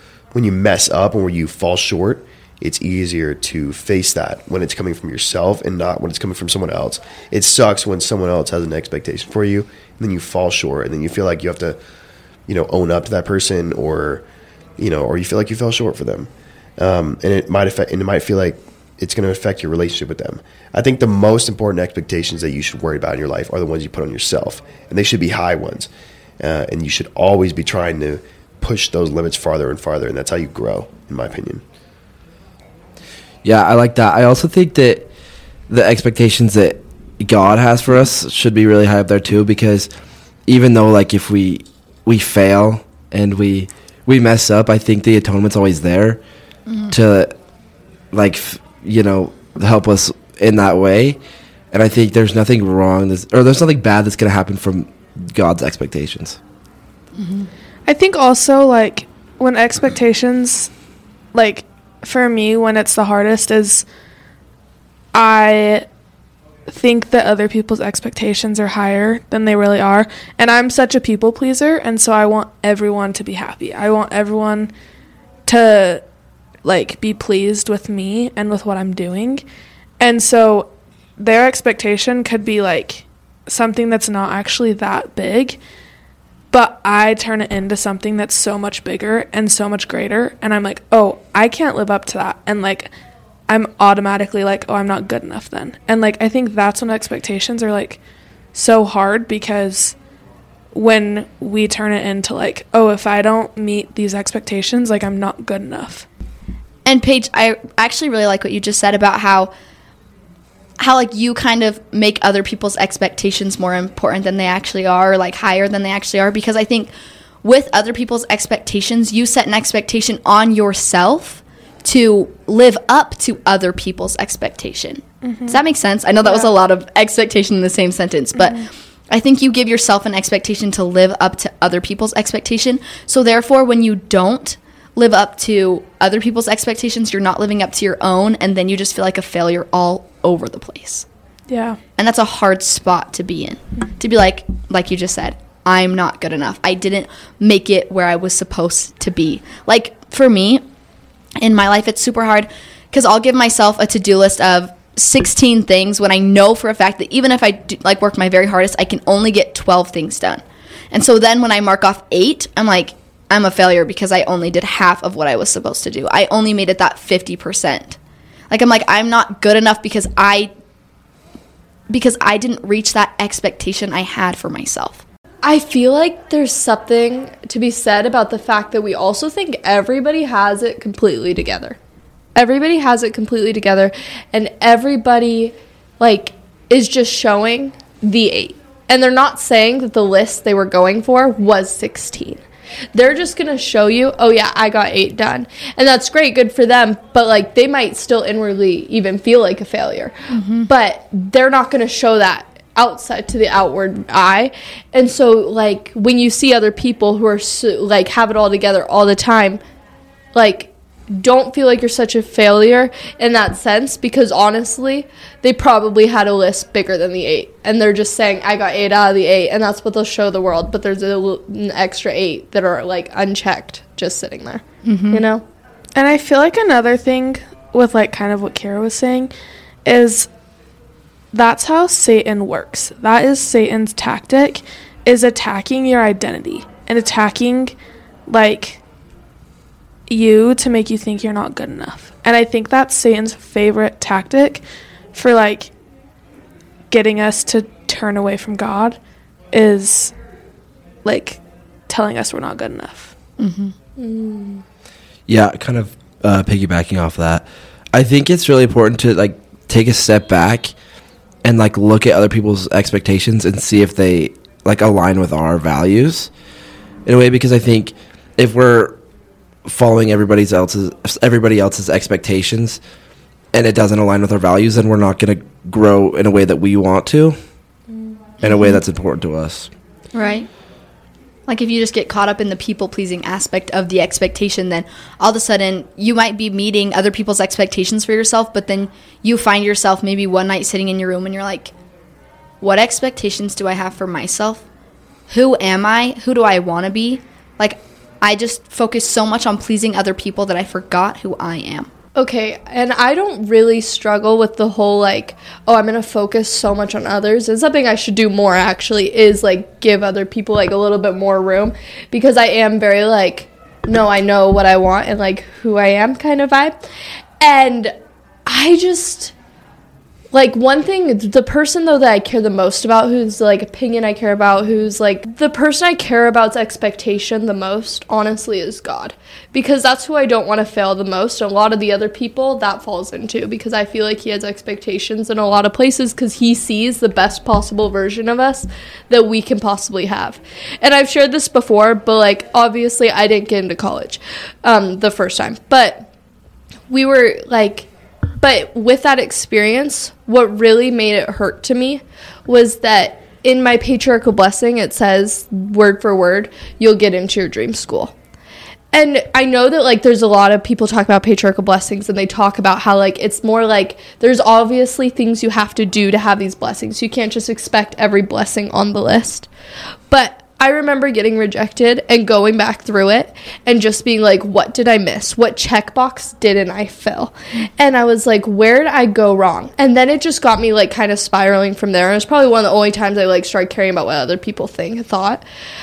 when you mess up and when you fall short. It's easier to face that when it's coming from yourself and not when it's coming from someone else. It sucks when someone else has an expectation for you, and then you fall short, and then you feel like you have to, you know, own up to that person, or you know, or you feel like you fell short for them, um, and it might affect, and it might feel like it's going to affect your relationship with them. I think the most important expectations that you should worry about in your life are the ones you put on yourself, and they should be high ones. Uh, and you should always be trying to push those limits farther and farther, and that's how you grow, in my opinion. Yeah, I like that. I also think that the expectations that God has for us should be really high up there too because even though like if we we fail and we we mess up, I think the atonement's always there mm-hmm. to like f- you know help us in that way. And I think there's nothing wrong this, or there's nothing bad that's going to happen from God's expectations. Mm-hmm. I think also like when expectations like for me when it's the hardest is I think that other people's expectations are higher than they really are. And I'm such a people pleaser. And so I want everyone to be happy. I want everyone to like be pleased with me and with what I'm doing. And so their expectation could be like something that's not actually that big, but I turn it into something that's so much bigger and so much greater. And I'm like, oh, I can't live up to that. And like, I'm automatically like, oh, I'm not good enough then. And like, I think that's when expectations are like so hard because when we turn it into like, oh, if I don't meet these expectations, like, I'm not good enough. And Paige, I actually really like what you just said about how how like you kind of make other people's expectations more important than they actually are, or like higher than they actually are because I think with other people's expectations, you set an expectation on yourself to live up to other people's expectation. Mm-hmm. Does that make sense? I know that was a lot of expectation in the same sentence, but mm-hmm. I think you give yourself an expectation to live up to other people's expectation. So therefore when you don't live up to other people's expectations, you're not living up to your own and then you just feel like a failure all over the place. Yeah. And that's a hard spot to be in. To be like like you just said, I'm not good enough. I didn't make it where I was supposed to be. Like for me, in my life it's super hard cuz I'll give myself a to-do list of 16 things when I know for a fact that even if I do, like work my very hardest, I can only get 12 things done. And so then when I mark off 8, I'm like I'm a failure because I only did half of what I was supposed to do. I only made it that 50%. Like I'm like I'm not good enough because I because I didn't reach that expectation I had for myself. I feel like there's something to be said about the fact that we also think everybody has it completely together. Everybody has it completely together and everybody like is just showing the 8. And they're not saying that the list they were going for was 16. They're just going to show you, "Oh yeah, I got 8 done." And that's great, good for them, but like they might still inwardly even feel like a failure. Mm-hmm. But they're not going to show that outside to the outward eye and so like when you see other people who are so, like have it all together all the time like don't feel like you're such a failure in that sense because honestly they probably had a list bigger than the eight and they're just saying i got eight out of the eight and that's what they'll show the world but there's a, l- an extra eight that are like unchecked just sitting there mm-hmm. you know And I feel like another thing with like kind of what Kara was saying is that's how Satan works. That is Satan's tactic is attacking your identity and attacking like you to make you think you're not good enough. And I think that's Satan's favorite tactic for like getting us to turn away from God is like telling us we're not good enough. Yeah, kind of uh, piggybacking off that. I think it's really important to like take a step back and like look at other people's expectations and see if they like align with our values in a way because I think if we're following everybody's else's everybody else's expectations and it doesn't align with our values then we're not going to grow in a way that we want to in a way that's important to us. Right. Like if you just get caught up in the people pleasing aspect of the expectation, then all of a sudden you might be meeting other people's expectations for yourself, but then you find yourself maybe one night sitting in your room and you're like, what expectations do I have for myself? Who am I? Who do I want to be? Like, I just focus so much on pleasing other people that I forgot who I am. Okay, and I don't really struggle with the whole like, oh, I'm gonna focus so much on others. And something I should do more actually is like give other people like a little bit more room because I am very like, no, I know what I want and like who I am kind of vibe. And I just like one thing the person though that i care the most about whose like opinion i care about who's like the person i care about's expectation the most honestly is god. Because that's who i don't want to fail the most a lot of the other people that falls into because i feel like he has expectations in a lot of places because he sees the best possible version of us that we can possibly have. And i've shared this before but like obviously i didn't get into college um, the first time. But we were like but with that experience, what really made it hurt to me was that in my patriarchal blessing, it says word for word, you'll get into your dream school. and I know that like there's a lot of people talk about patriarchal blessings and they talk about how like it's more like there's obviously things you have to do to have these blessings. You can't just expect every blessing on the list. But I remember getting rejected and going back through it and just being like, what did I miss? What checkbox didn't I fill? And I was like, where did I go wrong? And then it just got me like kind of spiraling from there. And it's probably one of the only times I like started caring about what other people think and thought.